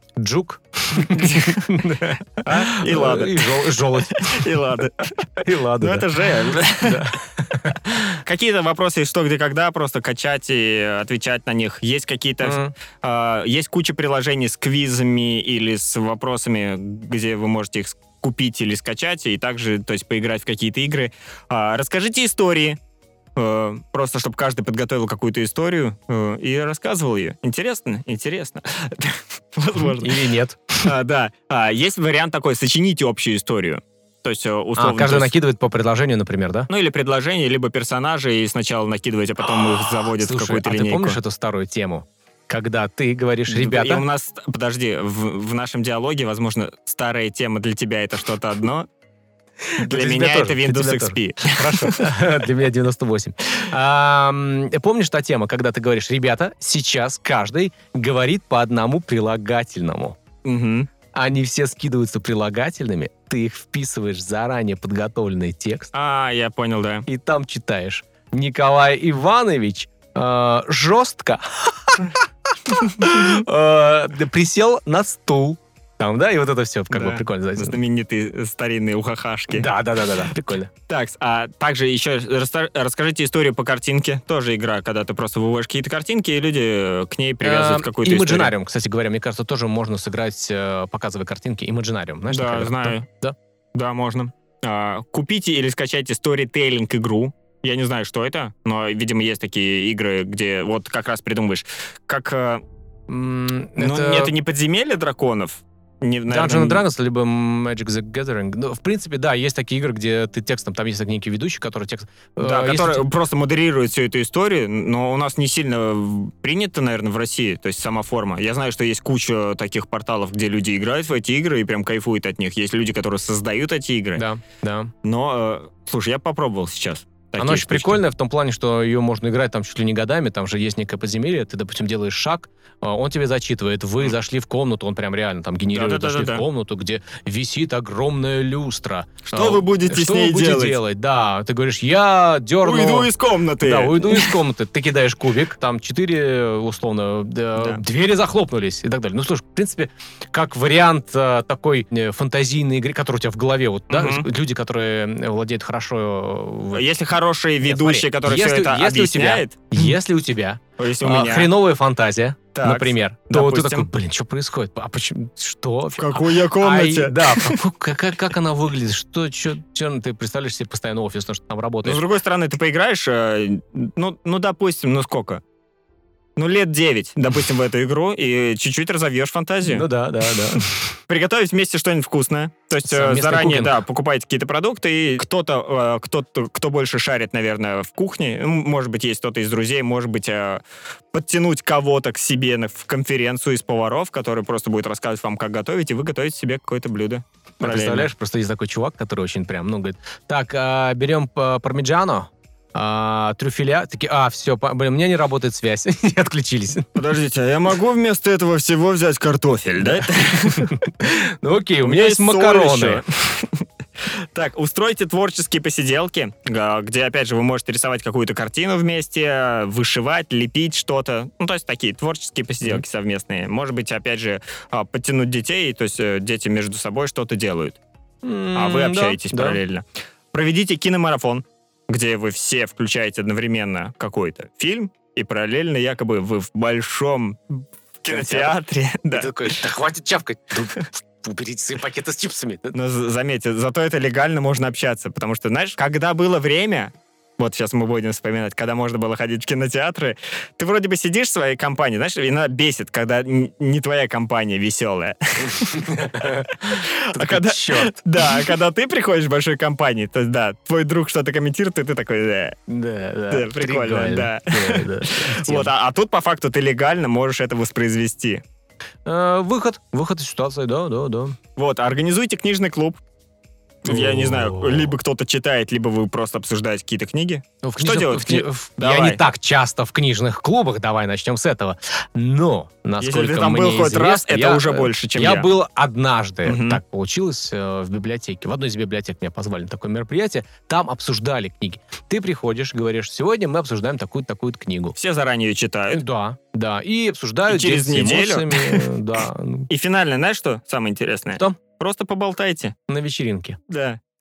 джук. А? И ладно, И жел- и желудь. и ладно. И Ну ладно. да. это Ж. Какие-то вопросы из что, где, когда, просто качать и э, отвечать на них. Есть какие-то... Мгм. э, Есть куча приложений с квизами или с вопросами, где вы можете их с- купить или скачать, и также, то есть, поиграть в какие-то игры. А, Расскажите истории. Э, Просто, чтобы каждый подготовил какую-то историю э, и рассказывал ее. Интересно? Интересно. Возможно. Или нет. А, да. А, есть вариант такой, сочините общую историю. То есть, э, А, условно... каждый то есть- накидывает по предложению, например, да? Ну, или предложение, либо персонажи, и сначала накидывать, а потом их заводят в Слушай, какую-то а ты линейку. помнишь эту старую тему? Когда ты говоришь, И у ребята, нас, подожди, в, в нашем диалоге, возможно, старая тема для тебя это что-то одно, для тебя меня тоже, это для Windows тебя тоже. XP. хорошо, для меня 98. Ам, Помнишь та тема, когда ты говоришь, ребята, сейчас каждый говорит по одному прилагательному. Мгм. Они все скидываются прилагательными, ты их вписываешь в заранее подготовленный текст А, я понял, да. и там читаешь. Николай Иванович э, жестко э, да присел на стул там, да, и вот это все как Да. бы прикольно. знаете. Знаменитые э, старинные ухахашки. Да, да, да, да, да, прикольно. Так, а также еще раста- расскажите историю по картинке. Тоже игра, когда ты просто выводишь какие-то картинки, и люди э, к ней привязывают Эм, какую-то историю. Imaginarium, кстати говоря, мне кажется, тоже можно сыграть, э, показывая картинки. Imaginarium, знаешь? Да, такая игра? знаю. Да. Да, можно. А, купите или скачайте Storytelling игру. Я не знаю, что это, но, видимо, есть такие игры, где вот как раз придумываешь, как... э, М, ну, это- это не подземелье драконов? Не, Dungeon наверное, and Dragons, либо Magic the Gathering. Ну, в принципе, да, есть такие игры, где ты текстом, там есть некий ведущий, который текст... Да, Э, если который ты- просто модерирует всю эту историю, но у нас не сильно в- принято, наверное, в России, то есть сама форма. Я знаю, что есть куча таких порталов, где люди играют в эти игры и прям кайфуют от них. Есть люди, которые создают эти игры. Да, да. Но, э, слушай, я попробовал сейчас. такие Она очень штучки. прикольная в том плане, что ее можно играть там чуть ли не годами, там же есть некое подземелье, ты, допустим, делаешь шаг, а, он тебе зачитывает, вы зашли в комнату, он прям реально там генерирует, Да-да-да-да-да. зашли в комнату, где висит огромная люстра. Что А, вы будете что с ней вы будете делать? Да, ты говоришь, я дерну... Уйду из комнаты. Да, уйду из комнаты. Ты кидаешь кубик, там четыре, условно, э, Да. двери захлопнулись и так далее. Ну, слушай, в принципе, как вариант э, такой э, фантазийной игры, которая у тебя в голове, вот, да, Мгм. люди, которые владеют хорошо... э, в- Если хороший Нет, ведущий, смотри, который если- все это если у тебя- объясняет, Если у тебя О, если у а, меня, хреновая фантазия, так, например, то вот ты допустим. такой, блин, что происходит? А почему? Что? В какой я Ай, комнате? да, фу, как, как- как она выглядит? Что, чё, чё ну, ты представляешь себе постоянно офис, потому что там Но работаешь? Ну, с другой стороны, ты поиграешь, э, ну, ну, допустим, ну сколько? Ну, лет 9, допустим, в эту игру, и чуть-чуть разовьешь фантазию. ну да, да, да. Приготовить вместе что-нибудь вкусное. То есть э, Совместный заранее, кукинг. да, покупаете какие-то продукты, и кто-то, э, кто-то, кто больше шарит, наверное, в кухне, ну, может быть, есть кто-то из друзей, может быть, э, подтянуть кого-то к себе на- в конференцию из поваров, который просто будет рассказывать вам, как готовить, и вы готовите себе какое-то блюдо. Ну, параллельно. Представляешь, просто есть такой чувак, который очень прям, ну, говорит, так, а, берем па- пармиджано, а, трюфеля, такие, а, все, блин, у меня не работает связь, и отключились. Подождите, а я могу вместо этого всего взять картофель, да? Ну, окей, у меня есть макароны. Так, устройте творческие посиделки, а, где, опять же, вы можете рисовать какую-то картину вместе, вышивать, лепить что-то. Ну, то есть такие творческие посиделки совместные. Может быть, опять же, а, подтянуть детей, то есть э, дети между собой что-то делают, а вы общаетесь параллельно. Проведите киномарафон, где вы все включаете одновременно какой-то фильм, и параллельно якобы вы в большом кинотеатре. Да. такой, да хватит чавкать, уберите свои пакеты с чипсами. Но за- Ну, заметьте, зато это легально можно общаться, потому что, знаешь, когда было время, вот сейчас мы будем вспоминать, когда можно было ходить в кинотеатры, ты вроде бы сидишь в своей компании, знаешь, иногда бесит, когда н- не твоя компания веселая. А когда... Черт, Да, а когда ты приходишь в большой компании, то да, твой друг что-то комментирует, и ты такой, «Э». да, да, Да, прикольно, да. Да, да. вот, а, а тут по факту ты легально можешь это воспроизвести. Э, Выход, выход из ситуации, да, да, да. Вот, организуйте книжный клуб. Я не знаю, О. либо кто-то читает, либо вы просто обсуждаете какие-то книги. Ну, в Что делать в в кни- кни- в- Я Давай. не так часто в книжных клубах, давай начнем с этого. Но, насколько Если ты там мне был хоть раз, известно, это я, уже э, больше, чем я. я. был однажды, Мгм. так получилось, э, в библиотеке. В одной из библиотек меня позвали на такое мероприятие. Там обсуждали книги. Ты приходишь, говоришь, сегодня мы обсуждаем такую-такую книгу. Все заранее ее читают. Да, да. И обсуждают Э, И через дети с неделю? эмоциями, э, Да, ну, И финально, знаешь что самое интересное? Что? Просто поболтайте. на вечеринке. Да.